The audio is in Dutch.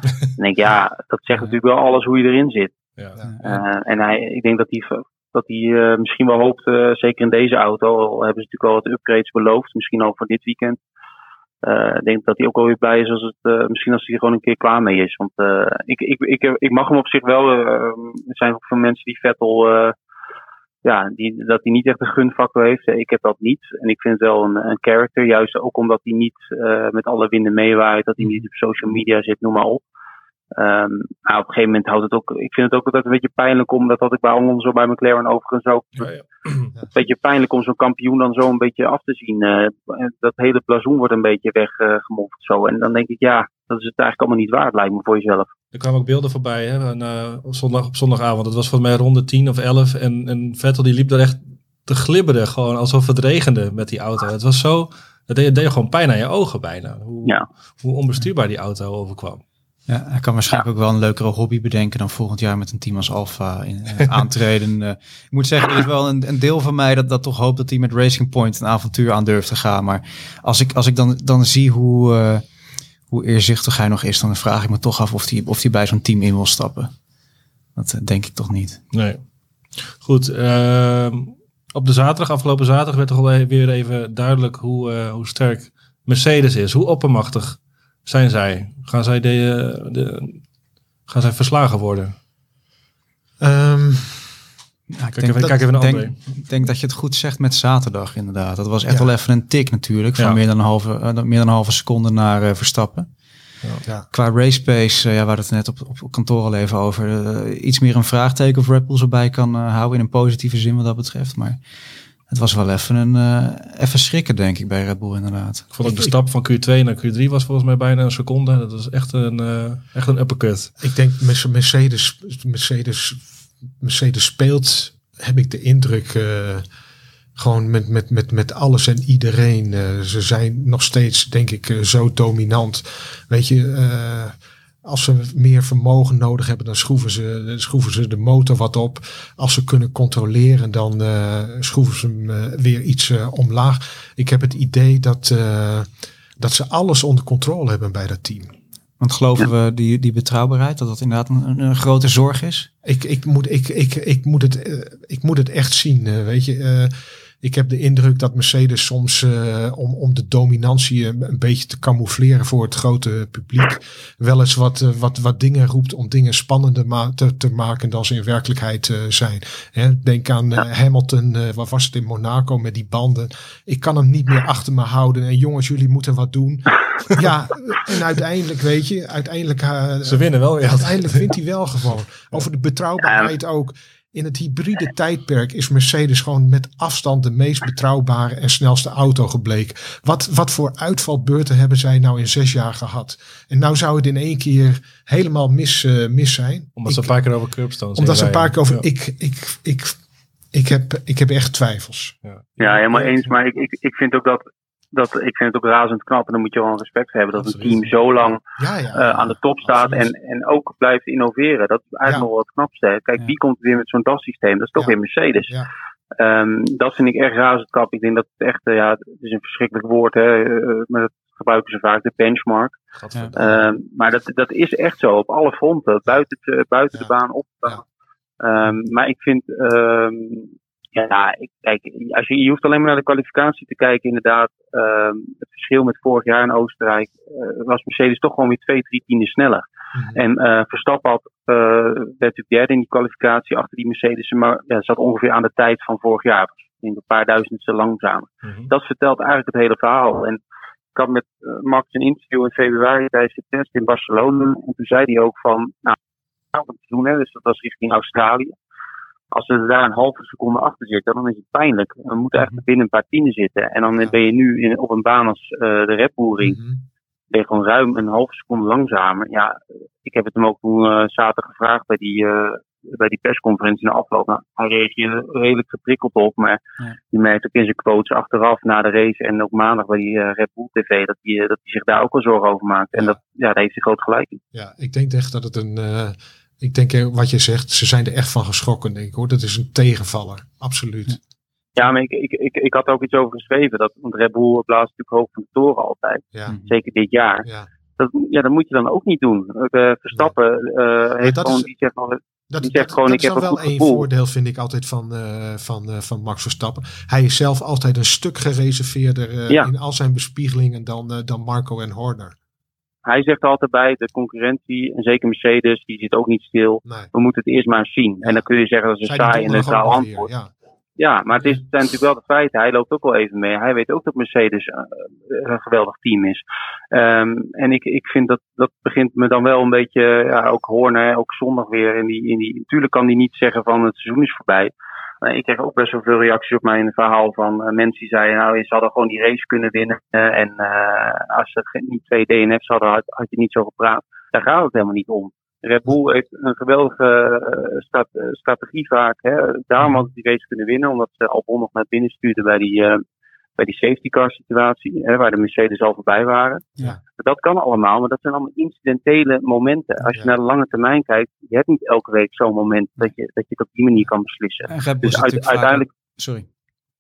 en denk ja, dat zegt natuurlijk wel alles hoe je erin zit. Ja. Uh, en hij, ik denk dat hij, dat hij misschien wel hoopt, zeker in deze auto, al hebben ze natuurlijk al wat upgrades beloofd, misschien al voor dit weekend. ik denk dat hij ook wel weer blij is als het, misschien als hij er gewoon een keer klaar mee is. Want ik, ik, ik, ik mag hem op zich wel, er zijn ook veel mensen die Vettel ja, die, dat hij niet echt een gunfactor heeft. Ik heb dat niet. En ik vind het wel een, een character. Juist ook omdat hij niet uh, met alle winden meewaait. Dat hij niet op social media zit, noem maar op. Um, maar op een gegeven moment houdt het ook. Ik vind het ook altijd een beetje pijnlijk om. Dat had ik bij Alonso bij McLaren overigens ook. Ja, ja. Een beetje pijnlijk om zo'n kampioen dan zo een beetje af te zien. Uh, dat hele blazoen wordt een beetje weggemoffeld uh, zo. En dan denk ik, ja, dat is het eigenlijk allemaal niet waard, lijkt me voor jezelf. Er kwamen ook beelden voorbij hè, en, uh, zondag, op zondagavond. Het was volgens mij ronde 10 of 11. En, en Vettel die liep er echt te glibberen. Gewoon alsof het regende met die auto. Het was zo. Het deed, deed gewoon pijn aan je ogen bijna. Hoe, ja. hoe onbestuurbaar die auto overkwam. Ja, hij kan waarschijnlijk ook wel een leukere hobby bedenken dan volgend jaar met een team als Alfa in, uh, aantreden. uh, ik moet zeggen, er is wel een, een, deel van mij dat, dat toch hoopt dat hij met Racing Point een avontuur aan durft te gaan. Maar als ik, als ik dan, dan zie hoe, uh, hoe eerzichtig hij nog is, dan vraag ik me toch af of hij of die bij zo'n team in wil stappen. Dat denk ik toch niet. Nee. Goed, ehm, op de zaterdag, afgelopen zaterdag, werd toch al weer even duidelijk hoe, hoe sterk Mercedes is. Hoe oppermachtig zijn zij? Gaan zij, de, de gaan zij verslagen worden? Um, ik kijk, denk even, dat, kijk even naar denk, Ik denk dat je het goed zegt met zaterdag inderdaad. Dat was echt ja. wel even een tik natuurlijk. Van ja. meer, dan een halve, uh, meer dan een halve seconde naar uh, Verstappen. Ja. Qua race pace, uh, ja, we hadden het net op, op kantoor al even over. iets meer een vraagteken of Red Bull erbij kan houden in een positieve zin wat dat betreft. Maar het was wel even een uh, even schrikken, denk ik, bij Red Bull inderdaad. Ik vond ook de stap van Q2 naar Q3 was volgens mij bijna een seconde. Dat was echt een, uh, echt een uppercut. Ik denk Mercedes, Mercedes, Mercedes speelt, heb ik de indruk, uh, gewoon met, met, met, met alles en iedereen. ze zijn nog steeds, denk ik, zo dominant. Weet je als ze meer vermogen nodig hebben, dan schroeven ze, schroeven ze de motor wat op. Als ze kunnen controleren, dan schroeven ze hem weer iets omlaag. Ik heb het idee dat, dat ze alles onder controle hebben bij dat team. Want geloven we die, die betrouwbaarheid, dat dat inderdaad een, een grote zorg is? Ik, ik, moet, ik, ik, ik, moet, het, ik moet het echt zien, weet je ik heb de indruk dat Mercedes soms uh, om, om de dominantie een, een, beetje te camoufleren voor het grote publiek wel eens wat, uh, wat, wat dingen roept om dingen spannender ma te, te maken dan ze in werkelijkheid uh, zijn. Hè, denk aan Hamilton, wat was het in Monaco met die banden. Ik kan hem niet meer achter me houden en jongens, jullie moeten wat doen. ja, en uiteindelijk weet je, uiteindelijk... ze winnen wel. Ja. Uiteindelijk vindt hij wel gewoon. Over de betrouwbaarheid ook in het hybride tijdperk is Mercedes gewoon met afstand de meest betrouwbare en snelste auto gebleken. Wat, wat voor uitvalbeurten hebben zij nou in zes jaar gehad? En nou zou het in één keer helemaal mis, uh, mis zijn. Omdat ze een paar keer over curbstones Omdat ze een paar keer over... Ja. Ik, ik, ik, ik, heb, ik heb echt twijfels. Ja, ja helemaal eens. Maar ik, ik, ik vind ook dat dat, ik vind het ook razend knap en dan moet je wel respect voor hebben dat een team zo lang ja, ja, uh, aan de top staat en, en ook blijft innoveren. Dat is eigenlijk nog wat knapste. Kijk, wie komt weer met zo'n DAS-systeem? Dat is toch weer Mercedes. Um, dat vind ik echt razend knap. Ik denk dat het echt, uh, ja, het is een verschrikkelijk woord, hè, uh, maar dat gebruiken ze vaak, de benchmark. Um, maar dat, dat is echt zo, op alle fronten, buiten, te, buiten de baan, op de baan. Um, maar ik vind, ja, ik, kijk, als je, je hoeft alleen maar naar de kwalificatie te kijken, inderdaad. Um, het verschil met vorig jaar in Oostenrijk uh, was Mercedes toch gewoon weer twee, drie tienden sneller. Mm-hmm. En uh, Verstappen had, uh, werd natuurlijk derde in die kwalificatie achter die Mercedes, maar ja, zat ongeveer aan de tijd van vorig jaar. Ik denk een paar duizendste langzamer. Mm-hmm. Dat vertelt eigenlijk het hele verhaal. En ik had met Max een interview in februari tijdens de test in Barcelona. En toen zei hij ook van, nou, wat te doen, hè, dus dat was richting Australië als we daar een halve seconde achter zitten, dan is het pijnlijk. We moeten echt binnen een paar tienden zitten. En dan ben je nu in, op een baan als uh, de Red Bull Ring. Mm-hmm. Ben je gewoon ruim een halve seconde langzamer. Ja, ik heb het hem ook toen uh, zaterdag gevraagd bij die, uh, bij die persconferentie in de afloop. Nou, hij reageerde redelijk geprikkeld op. Maar ja. je merkt ook in zijn quotes achteraf na de race en ook maandag bij die Red Bull TV dat hij, dat zich daar ook wel zorgen over maakt. En ja. dat, ja, daar heeft hij groot gelijk in. Ja, ik denk echt dat het een ik denk eh, wat je zegt, ze zijn er echt van geschrokken, denk ik hoor. Dat is een tegenvaller, absoluut. Ja, maar ik, ik, ik, ik had ook iets over geschreven. Dat, want Red Bull blaast natuurlijk hoog van de toren altijd. Ja. Zeker dit jaar. Ja. Dat, ja, dat moet je dan ook niet doen. Uh, Verstappen uh, heeft gewoon, is, die zegt, al, dat, die zegt dat, gewoon, dat ik heb is een wel gevoel. voordeel, vind ik altijd van, uh, van, uh, van Max Verstappen. Hij is zelf altijd een stuk gereserveerder uh, Ja. in al zijn bespiegelingen dan, uh, dan Marco en Horner. Hij zegt altijd bij, de concurrentie, en zeker Mercedes, die zit ook niet stil. Nee. We moeten het eerst maar eens zien. En dan kun je zeggen dat is een saai en weer, antwoord. Ja. Ja, maar het, is, zijn natuurlijk wel de feiten. Hij loopt ook wel even mee. Hij weet ook dat Mercedes uh, een geweldig team is. Um, en ik, ik vind dat dat begint me dan wel een beetje, ja, ook Horner, ook zondag weer. In die, in die, natuurlijk kan hij niet zeggen van het seizoen is voorbij. Uh, ik kreeg ook best wel veel reacties op mijn verhaal van uh, mensen die zeiden, nou, ze hadden gewoon die race kunnen winnen. En als ze niet twee DNF's hadden, had, had je niet zo gepraat. Daar gaat het helemaal niet om. Red Bull heeft een geweldige strat strategie vaak. Hè. Daarom hadden ze die race kunnen winnen, omdat ze Albon nog naar binnen stuurden bij die, bij die safety car situatie, hè, waar de Mercedes al voorbij waren. Ja. Dat kan allemaal, maar dat zijn allemaal incidentele momenten. Als je Ja. naar de lange termijn kijkt, je hebt niet elke week zo'n moment dat je, dat je het op die manier kan beslissen. En Dus uit, uiteindelijk, Sorry.